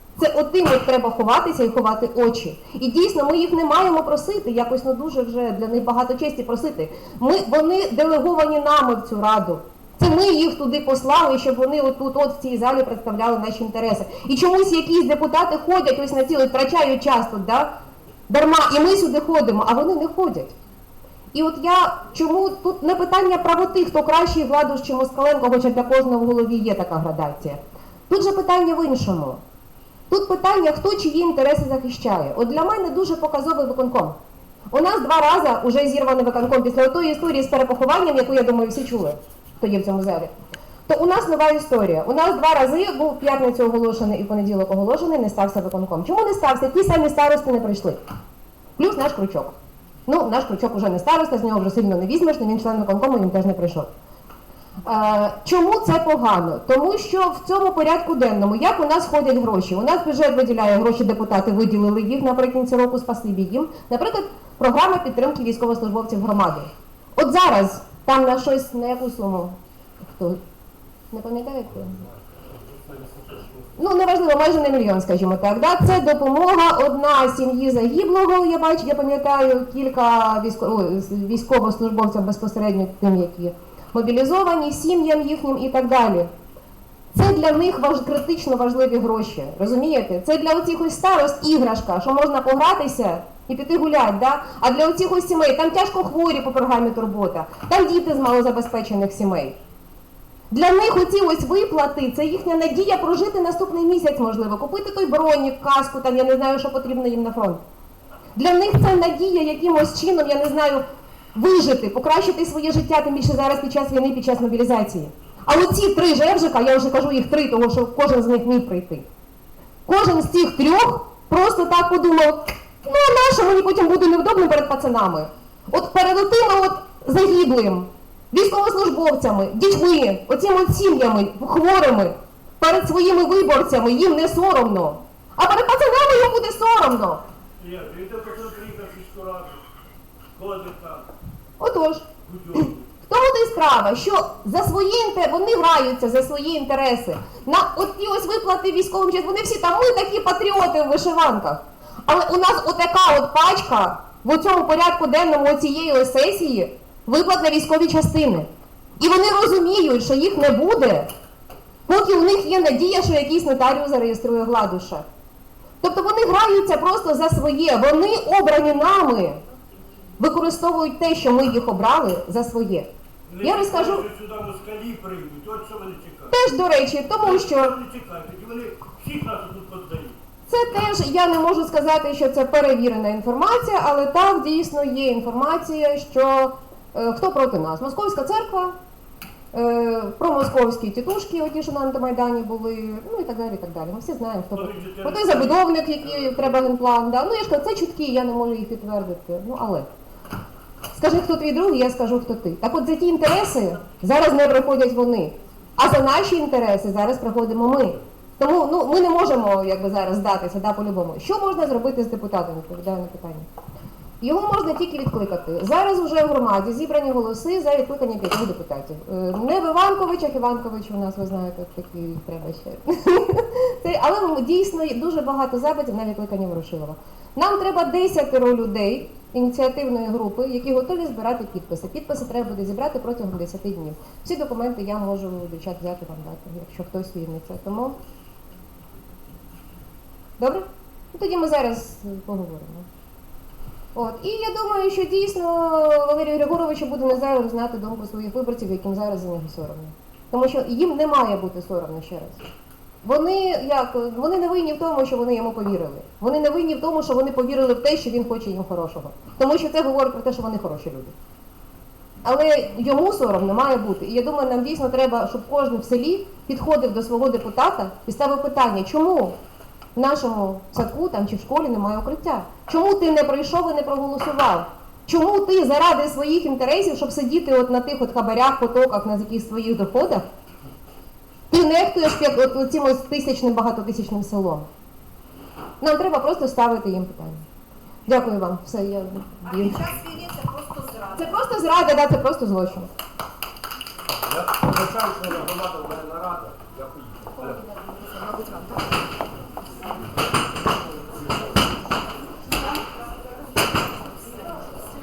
Це отим от треба ховатися і ховати очі. І дійсно, ми їх не маємо просити, якось ну дуже вже для них багато честі просити. Ми, вони делеговані нами в цю раду. Це ми їх туди послали, щоб вони отут, от в цій залі представляли наші інтереси. І чомусь якісь депутати ходять ось на цілий, втрачають час тут, да? дарма, і ми сюди ходимо, а вони не ходять. І от я чому тут не питання правоти, хто кращий Гладуш чи Москаленко, хоча для кожного в голові є така градація. Тут же питання в іншому. Тут питання, хто чиї інтереси захищає. От для мене дуже показовий виконком. У нас два рази вже зірваний виконком після тої історії з перепохованням, яку, я думаю, всі чули, є в цьому залі. То у нас нова історія. У нас два рази був п'ятницю оголошений і понеділок оголошений, не стався виконком. Чому не стався? Ті самі старости не прийшли. Плюс наш крючок. Ну, наш крючок уже не староста, з нього вже сильно не візьмеш, він член виконкому, він теж не прийшов. Чому це погано? Тому що в цьому порядку денному, як у нас ходять гроші? У нас бюджет виділяє гроші, депутати виділили їх наприкінці року, спасибі їм. Наприклад, програма підтримки військовослужбовців громади. От зараз там на щось, на яку суму? Хто? Не пам'ятаєте? Ну, неважливо, майже на мільйон, скажімо так. Да? Це допомога одна сім'ї загиблого, я бачу, я пам'ятаю, кілька військовослужбовців безпосередньо тим, які мобілізовані, сім'ям їхнім і так далі. Це для них важ... критично важливі гроші. Розумієте? Це для оцих старост іграшка, що можна погратися і піти гуляти. Да? А для оцих сімей там тяжко хворі по програмі турбота, там діти з малозабезпечених сімей. Для них оці ось виплати це їхня надія прожити наступний місяць, можливо, купити той бронік, каску, там я не знаю, що потрібно їм на фронт. Для них це надія якимось чином, я не знаю, вижити, покращити своє життя, тим більше зараз під час війни, під час мобілізації. А оці три жевжика, я вже кажу їх три, тому що кожен з них міг прийти. Кожен з цих трьох просто так подумав, ну а нащо мені потім буде невдобно перед пацанами. От перед отими от загиблим, військовослужбовцями, дітьми, оцими от сім'ями, хворими, перед своїми виборцями їм не соромно. А перед пацанами їм буде соромно. Ні, він тільки що сільську раду. Ходить там, Отож. будьовник. В тому то й справа, що за свої інтереси, вони граються за свої інтереси. На от ті ось виплати військовим вони всі там, ми такі патріоти в вишиванках. Але у нас отака от пачка в цьому порядку денному цієї ось сесії виплат на військові частини. І вони розуміють, що їх не буде, поки у них є надія, що якийсь нотаріус зареєструє гладуша. Тобто вони граються просто за своє, вони обрані нами, використовують те, що ми їх обрали за своє. Вони Я розкажу сюди москалі прийдуть, от що вони чекають. теж до речі, тому що Вони чекають, вони всіх нас тут. Це теж я не можу сказати, що це перевірена інформація, але так дійсно є інформація, що е, хто проти нас? Московська церква, е, промосковські тітушки, оті, що на антимайдані були, ну і так далі. і так далі. Ми всі знаємо, хто проти. Отой забудовник, який треба генплан. Да? Ну я ж кажу, це чутки, я не можу їх підтвердити. Ну але. Скажи, хто твій друг, я скажу, хто ти. Так от за ті інтереси зараз не приходять вони. А за наші інтереси зараз приходимо ми. Тому ну, ми не можемо якби, зараз здатися да, по-любому. Що можна зробити з депутатом, відповідаю на питання. Його можна тільки відкликати. Зараз вже в громаді зібрані голоси за відкликання п'ятьох депутатів. Е, Не в Іванковичах, Іванкович у нас, ви знаєте, такий треба ще. Але дійсно дуже багато запитів на відкликання Ворошилова. Нам треба 10 людей ініціативної групи, які готові збирати підписи. Підписи треба буде зібрати протягом 10 днів. Всі документи я можу дівчат взяти вам дати, якщо хтось візьметься. Тому добре? Ну, тоді ми зараз поговоримо. От. І я думаю, що дійсно Валерію Григоровичу буде незайвим знати думку своїх виборців, яким зараз за нього соромно. Тому що їм не має бути соромно ще раз. Вони як вони не винні в тому, що вони йому повірили. Вони не винні в тому, що вони повірили в те, що він хоче їм хорошого. Тому що це говорить про те, що вони хороші люди. Але йому соромно має бути. І я думаю, нам дійсно треба, щоб кожен в селі підходив до свого депутата і ставив питання, чому в нашому садку там чи в школі немає укриття? Чому ти не прийшов і не проголосував? Чому ти заради своїх інтересів, щоб сидіти от на тих от хабарях, потоках, на якихось своїх доходах, ти нехтуєш як от, от цим ось тисячним багатотисячним селом? Нам треба просто ставити їм питання. Дякую вам. Все, я А під час війни це просто зрада. це просто зрада, да, це просто злочин. Я побачав, що в мене нарада,